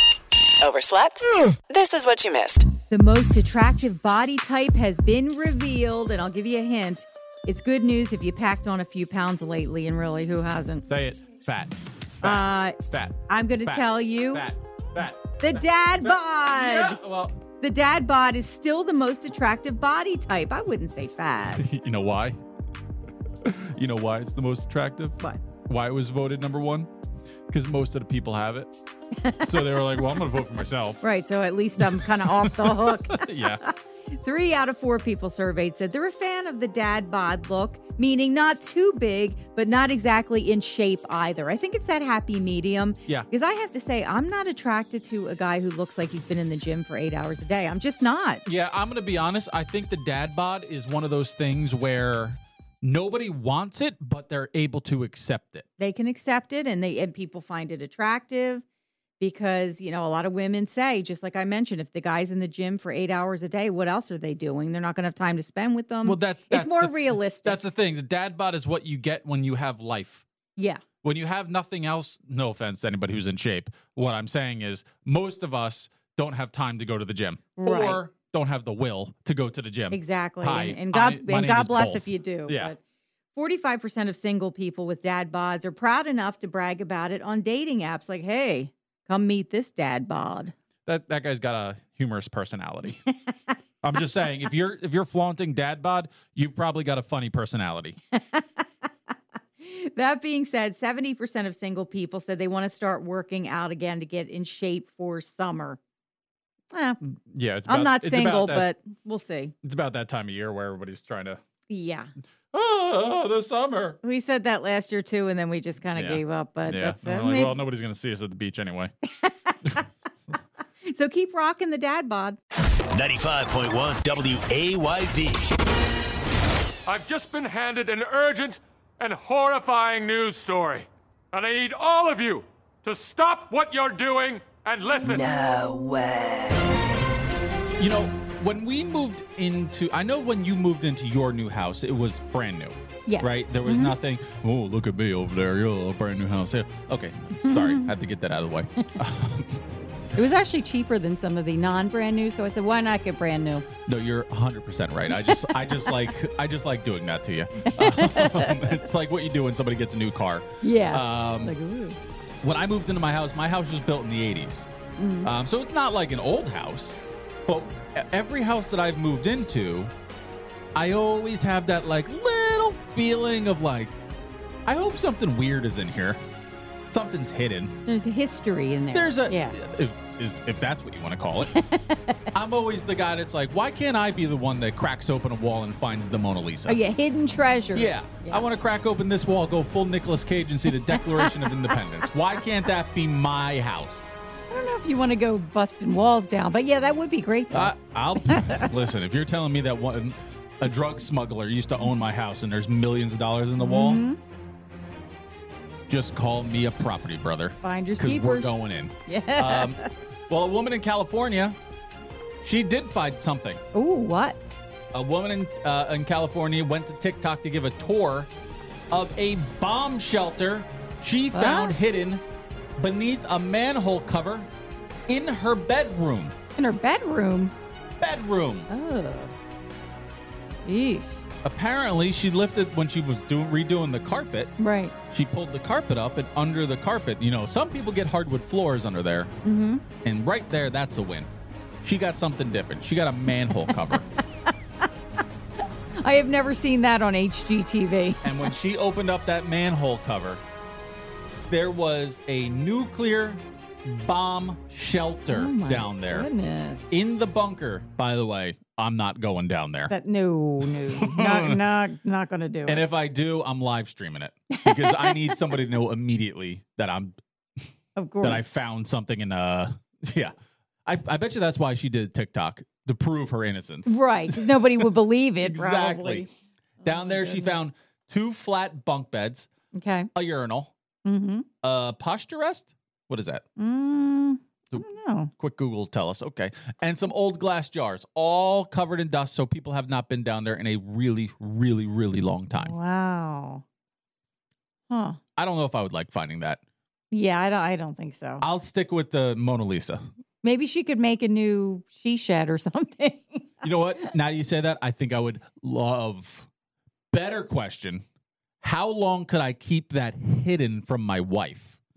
Overslept? This is what you missed. The most attractive body type has been revealed, and I'll give you a hint. It's good news if you packed on a few pounds lately, and really, who hasn't? Say it. Fat. Fat. Uh, fat. I'm going to Fat. tell you Fat. Fat. the dad bod. Yeah, well, The dad bod is still the most attractive body type. I wouldn't say fat. you know why? you know why it's the most attractive? Why? Why it was voted number one? Because most of the people have it. so they were like, well, I'm going to vote for myself. Right, so at least I'm kind of off the hook. Yeah. Three out of four people surveyed said they're a fan of the dad bod look, meaning not too big, but not exactly in shape either. I think it's that happy medium. Yeah. Because I have to say, I'm not attracted to a guy who looks like he's been in the gym for eight hours a day. I'm just not. Yeah, I'm going to be honest. I think the dad bod is one of those things where nobody wants it, but they're able to accept it. They can accept it and they and people find it attractive because, you know, a lot of women say, just like I mentioned, if the guy's in the gym for eight hours a day, what else are they doing? They're not gonna have time to spend with them. Well, that's, that's Mm. it's more the- realistic. That's the thing. The dad bod is what you get when you have life. yeah. when you have nothing else, no offense to anybody who's in shape, what I'm saying is most of us don't have time to go to the gym Right. or don't have the will to go to the gym. Exactly. Hi, and, and I- God, my and name God is bless both. if you do. Yeah. But 45% of single people with dad bods are proud enough to brag about it on dating apps like, hey, come meet this dad bod. That that guy's got a humorous personality. I'm just saying, if you're if you're flaunting dad bod, you've probably got a funny personality. That being said, 70% of single people said they want to start working out again to get in shape for summer. Eh, Yeah, it's I'm about- not it's single, about that- but we'll see. it's about that time of year where everybody's trying to Yeah. oh the summer. We said that last year too, and then we just kind of Yeah. gave up. But yeah, that's uh, it. And we're like, Maybe- well, nobody's gonna see us at the beach anyway. So keep rocking the dad bod. 95.1 WAYV. I've just been handed an urgent and horrifying news story. And I need all of you to stop what you're doing and listen. You know, when we moved into, I know when you moved into your new house, it was brand new. Yes. Right? There was nothing, oh, look at me over there. Yo, brand new house. Yeah. Okay. Sorry. had to get that out of the way. Uh, It was actually cheaper than some of the non brand new. So I said, why not get brand new? no, you're 100% right. I just, I just like, I just like doing that to you. Um, it's like what you do when somebody gets a new car. Yeah. Um, Like, ooh. when I moved into my house, my house was built in the 80s. Mm-hmm. Um, so it's not like an old house, but e- every house that I've moved into, I always have that like little feeling of like, I hope something weird is in here. Something's hidden. There's a history in there. There's a, Yeah. if, is, if that's what you want to call it. I'm always the guy that's like, why can't I be the one that cracks open a wall and finds the Mona Lisa? Oh, yeah. Hidden treasure. Yeah. I want to crack open this wall, go full Nicolas Cage, and see the Declaration of Independence. Why can't that be my house? I don't know if you want to go busting walls down, but yeah, that would be great. Though. I, I'll listen. If you're telling me that one, a drug smuggler used to own my house and there's millions of dollars in the wall, just call me a property brother. Finders Because we're keepers. going in. yeah. Um, well, a woman in California, she did find something. Ooh, what? A woman in, uh, in California went to TikTok to give a tour of a bomb shelter she found What? hidden beneath a manhole cover in her bedroom. In her bedroom. Bedroom. Oh. Yeesh. Apparently, she lifted when she was doing redoing the carpet. Right. She pulled the carpet up and under the carpet, you know, some people get hardwood floors under there, mm-hmm. and right there, that's a win. She got something different. She got a manhole cover, I have never seen that on HGTV. and when she opened up that manhole cover, there was a nuclear bomb shelter down there Oh Goodness. in the bunker. By the way, I'm not going down there. that no, no, not not not gonna do it. And if I do, I'm live streaming it because I need somebody to know immediately that I'm Of course. that I found something in uh yeah. I I bet you that's why she did TikTok to prove her innocence. right, because nobody would believe it. exactly. Probably. Oh Down there she found two flat bunk beds, Okay. a urinal, Mm-hmm. a posture rest. What is that? Mm, No. Quick Google tell us. Okay. And some old glass jars, all covered in dust, so people have not been down there in a really, really, really long time. Wow. Huh. I don't know if I would like finding that. Yeah, I don't. I don't think so. I'll stick with the Mona Lisa. Maybe she could make a new she shed or something. You know what? Now you say that, I think I would love. Better question. How long could I keep that hidden from my wife